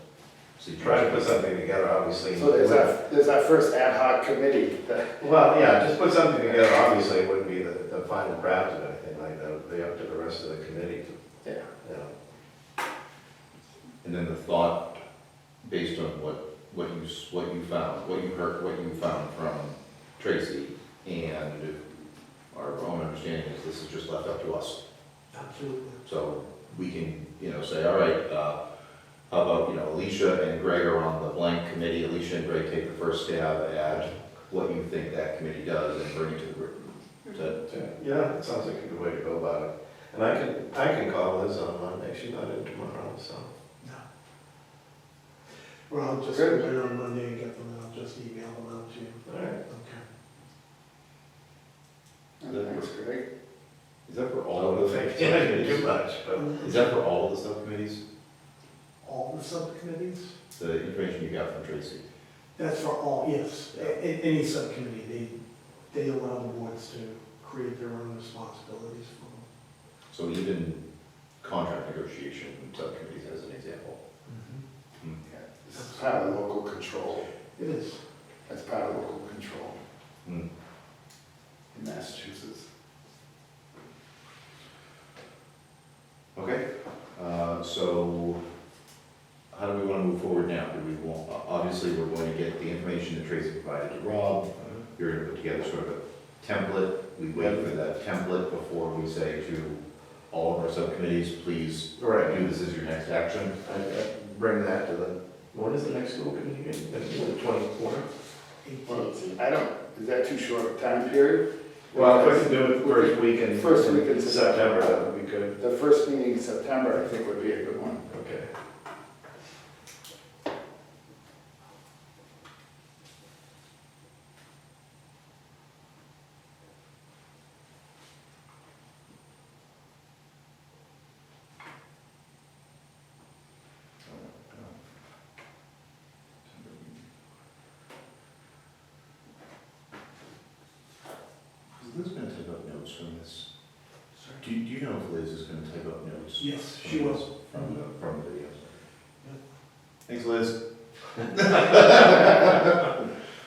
see. try to put something together, obviously. so there's Mm-hmm. that, there's that first ad hoc committee that Well, yeah, just put something together, obviously, it wouldn't be the, the final draft of anything like that, it would be up to the rest of the committee, Yeah, you know. And then the thought, based on what, what you, s- what you found, what you heard, what you found from Tracy, and our own understanding is this is just left up to us. Absolutely. So we can, you know, say, all right, uh, how about, you know, Alicia and Greg are on the blank committee, Alicia and Greg take the first stab at what you think that committee does and bring it to the group. Is that- Yeah, it sounds like a good way to go about it. And I can, I can call Liz on Monday, she's not in tomorrow, so. Well, I'll just go Good. in on Monday and get them out, just email them out to you. All right, Okay. that's great. Is that for I don't think I can do much, but. Is that for all of the subcommittees, All the subcommittees? the information you got from Tracy? That's for all, yes. A- a- any subcommittee, they, they allow the boards to create their own responsibilities for them. So even contract negotiation subcommittees as an example. Mm-hmm. Yeah, This is part of local control, It is. that's part of local control Hmm. in Massachusetts. Okay, uh, so how do we want to move forward now? Do we want, o- obviously, we're going to get the information that Tracy provided to Rob. Mm-hmm. You're going to put together sort of a template. We wait for that template before we say to all of our subcommittees, please All right, do this as your next action. I- I Bring that to the, when is the next school committee meeting? That's The twenty-fourth? Well, I don't, is that too short a time period? Well, if we can do it first week in. First week in in September, that would be good. The first meeting in September, I think, would be a good one. Okay. Is Liz going to type up notes from this? Do you, do you know if Liz is going to type up notes? Yes, she was. From the, from the videos. Thanks, Liz.